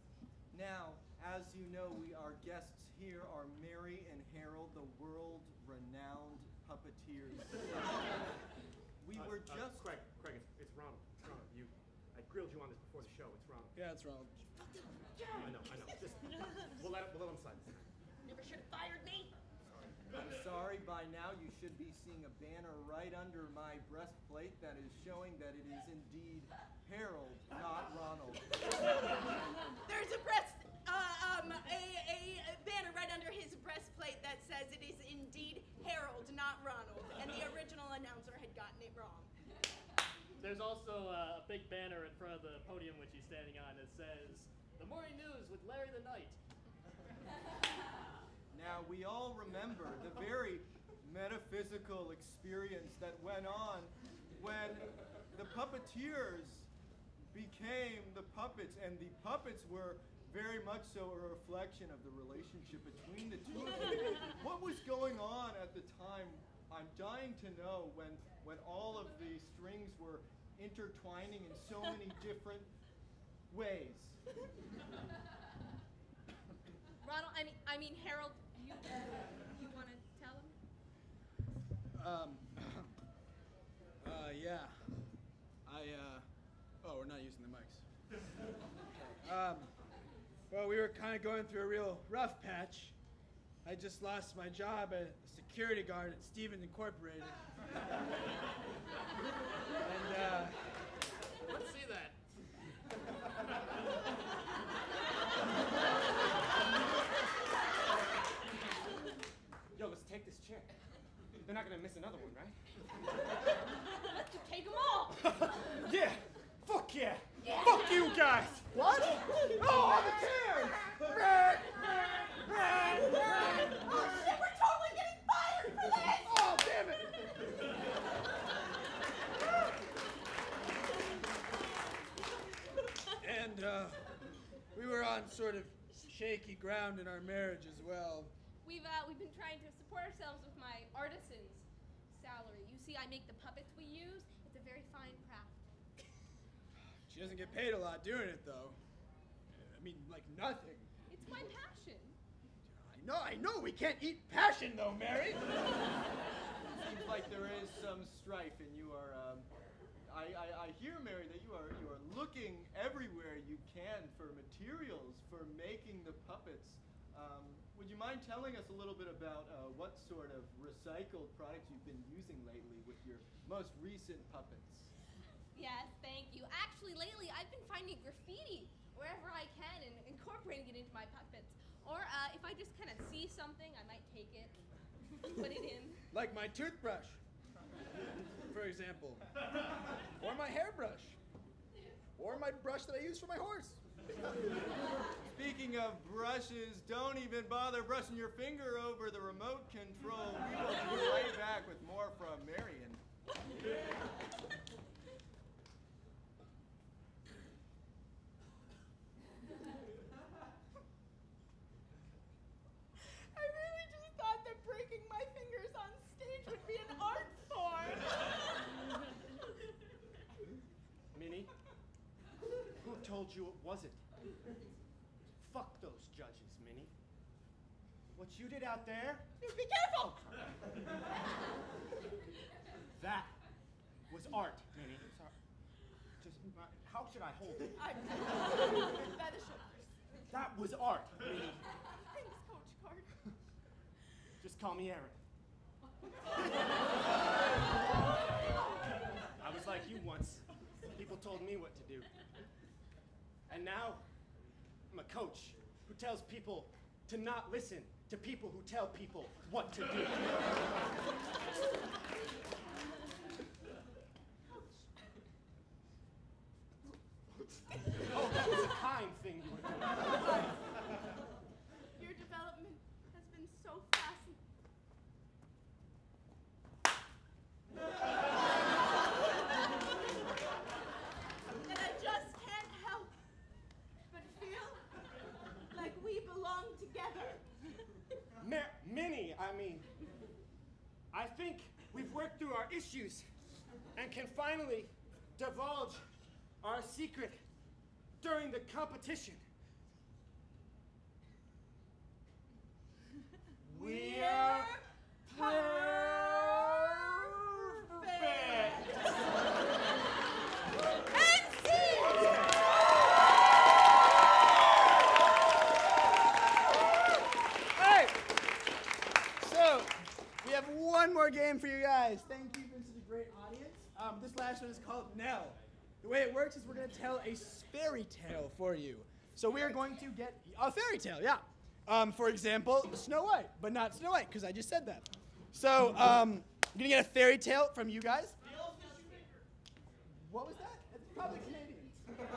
here are Mary and Harold, the world-renowned puppeteers. we Uh, were uh, just Craig. Craig, it's, it's Ronald. It's Ronald. You, I grilled you on this before the show. It's Ronald. Yeah, that's wrong. I know. I know. Just we'll let we'll let him slide. Never should have fired me. I'm sorry, by now you should be seeing a banner right under my breastplate that is showing that it is indeed Harold, not Ronald. There's a breast, uh, um, a, a banner right under his breastplate that says it is indeed Harold, not Ronald, and the original announcer had gotten it wrong. There's also a big banner in front of the podium which he's standing on that says, The Morning News with Larry the Knight. Now, we all remember the very metaphysical experience that went on when the puppeteers became the puppets, and the puppets were very much so a reflection of the relationship between the two of them. what was going on at the time? I'm dying to know when, when all of the strings were intertwining in so many different ways. Ronald, I mean, I mean Harold. You, you want to tell him? Um. uh, yeah. I, uh. Oh, we're not using the mics. Um. Well, we were kind of going through a real rough patch. I just lost my job as a security guard at Stevens Incorporated. and, uh. Let's see that. Yo, let's take this chair. They're not gonna miss another one, right? Let's just take them all. Yeah. Fuck yeah. Fuck you guys. What? Oh, the chair. Oh shit, we're totally getting fired for this! Oh, damn it! and uh, we were on sort of shaky ground in our marriage as well. We've uh, we've been trying to support ourselves with my artisan's salary. You see, I make the puppets we use. It's a very fine craft. She doesn't get paid a lot doing it, though. I mean, like nothing. It's my passion. I know, I know. We can't eat passion, though, Mary. Seems like there is some strife, and you are. Um, I, I, I hear, Mary, that you are you are looking everywhere you can for materials for making the puppets. Um, would you mind telling us a little bit about uh, what sort of recycled products you've been using lately with your most recent puppets? Yes, thank you. Actually, lately I've been finding graffiti wherever I can and incorporating it into my puppets. Or uh, if I just kind of see something, I might take it, and put it in. like my toothbrush, for example. Or my hairbrush. Or my brush that I use for my horse. Speaking of brushes, don't even bother brushing your finger over the remote control. We will be right back with more from Marion. I really just thought that breaking my fingers on stage would be an art form. Minnie, who told you it wasn't? Fuck those judges, Minnie. What you did out there, Be careful! that was art, Minnie. Sorry. Just, how should I hold it? By the shoulders. That was art, Minnie. Thanks, Coach Card. Just call me Aaron. I was like you once. People told me what to do. And now, I'm a coach who tells people to not listen to people who tell people what to do. oh, that was a kind thing you were doing. Your development has been so fascinating. And I just can't help but feel like we belong together. Mer- Minnie, I mean, I think we've worked through our issues and can finally divulge our secret during the competition. We're perfect. And scene! Hey! So, we have one more game for you guys. Thank you for such a great audience. Um, this last one is called Nell. The way it works is we're going to tell a fairy tale for you. So we are going to get a fairy tale, yeah. Um, for example, Snow White, but not Snow White because I just said that. So um, I'm going to get a fairy tale from you guys. What was that? It's probably Canadian.